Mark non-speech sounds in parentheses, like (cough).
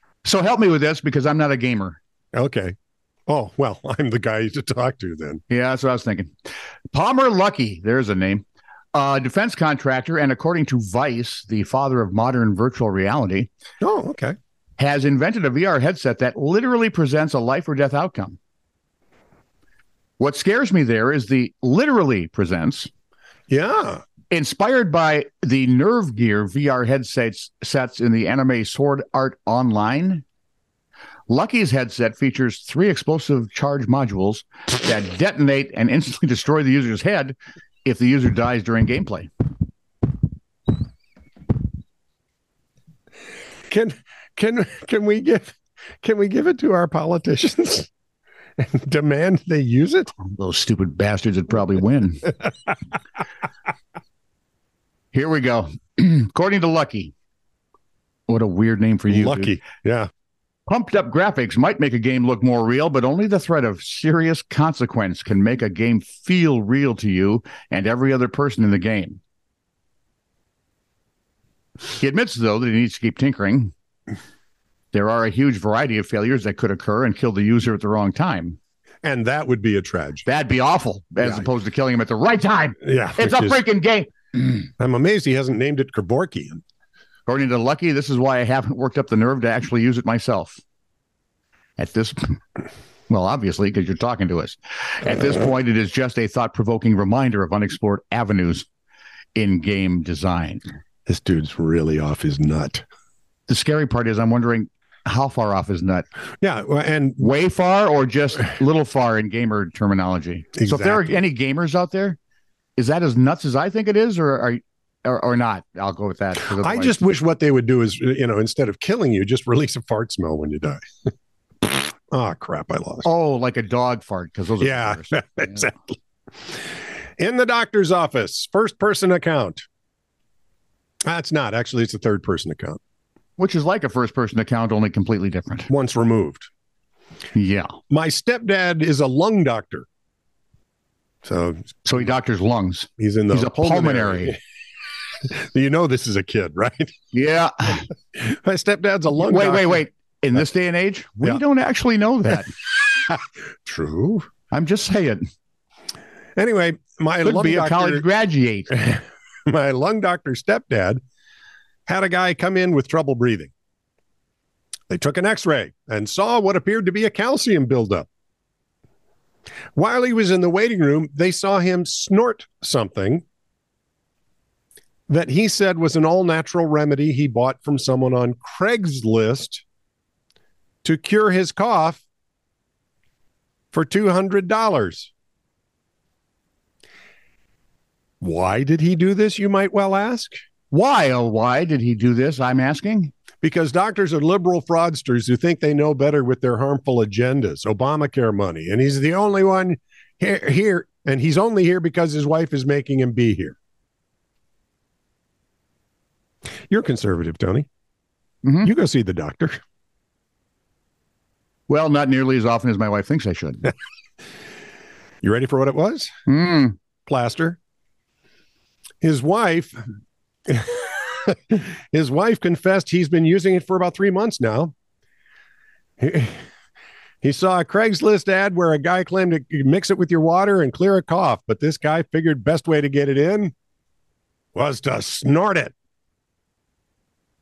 So help me with this because I'm not a gamer. Okay. Oh, well, (laughs) I'm the guy to talk to then. Yeah, that's what I was thinking. Palmer Lucky, there's a name, uh, defense contractor, and according to Vice, the father of modern virtual reality, Oh, okay. has invented a VR headset that literally presents a life or death outcome. What scares me there is the literally presents, Yeah. inspired by the Nerve Gear VR headsets sets in the anime Sword Art Online. Lucky's headset features three explosive charge modules that detonate and instantly (laughs) destroy the user's head if the user dies during gameplay. Can can can we give can we give it to our politicians (laughs) and demand they use it? Those stupid bastards would probably win. Here we go. (clears throat) According to Lucky, what a weird name for you. dude. Lucky. Yeah. Pumped up graphics might make a game look more real, but only the threat of serious consequence can make a game feel real to you and every other person in the game. He admits, though, that he needs to keep tinkering. There are a huge variety of failures that could occur and kill the user at the wrong time. And that would be a tragedy. That'd be awful, as Yeah. opposed to killing him at the right time. Yeah. It's a which is- freaking game. I'm amazed he hasn't named it Kevorkian. According to Lucky, this is why I haven't worked up the nerve to actually use it myself. At this, well, obviously, because you're talking to us. At Uh-huh. this point, it is just a thought provoking reminder of unexplored avenues in game design. This dude's really off his nut. The scary part is I'm wondering how far off his nut. Yeah, well, and Way far or (sighs) just little far in gamer terminology. So if there are Exactly. any gamers out there, is that as nuts as I think it is or are or, or not? I'll go with that. 'cause I otherwise- just wish what they would do is, you know, instead of killing you, just release a fart smell when you die. (laughs) Ah, crap, I lost. Oh, like a dog fart because those are yeah, (laughs) the worst. exactly. In the doctor's office, first person account. That's not actually, it's a third person account, Which is like a first person account, only completely different. once removed. Yeah. My stepdad is a lung doctor. So So he doctors lungs. he's in the He's a pulmonary. (laughs) you know, this is a kid, right? (laughs) Yeah. My stepdad's a lung wait, doctor. wait, wait. In this day and age, we Yeah. don't actually (laughs) know that. True. I'm just saying. Anyway, my Could lung be a doctor, college graduate. (laughs) my lung doctor stepdad had a guy come in with trouble breathing. They took an x ray and saw what appeared to be a calcium buildup. While he was in the waiting room, they saw him snort something that he said was an all natural remedy he bought from someone on Craigslist to cure his cough for $200. Why did he do this, you might well ask? Why, oh, why did he do this? I'm asking. Because doctors are liberal fraudsters who think they know better with their harmful agendas, Obamacare money. And he's the only one here, here and he's only here because his wife is making him be here. You're conservative, Tony. Mhm. You go see the doctor. Well, not nearly as often as my wife thinks I should. (laughs) You ready for what it was? Mm. plaster. His wife, his wife confessed he's been using it for about three months now. He, he saw a Craigslist ad where a guy claimed to mix it with your water and clear a cough, but this guy figured best way to get it in was to snort it.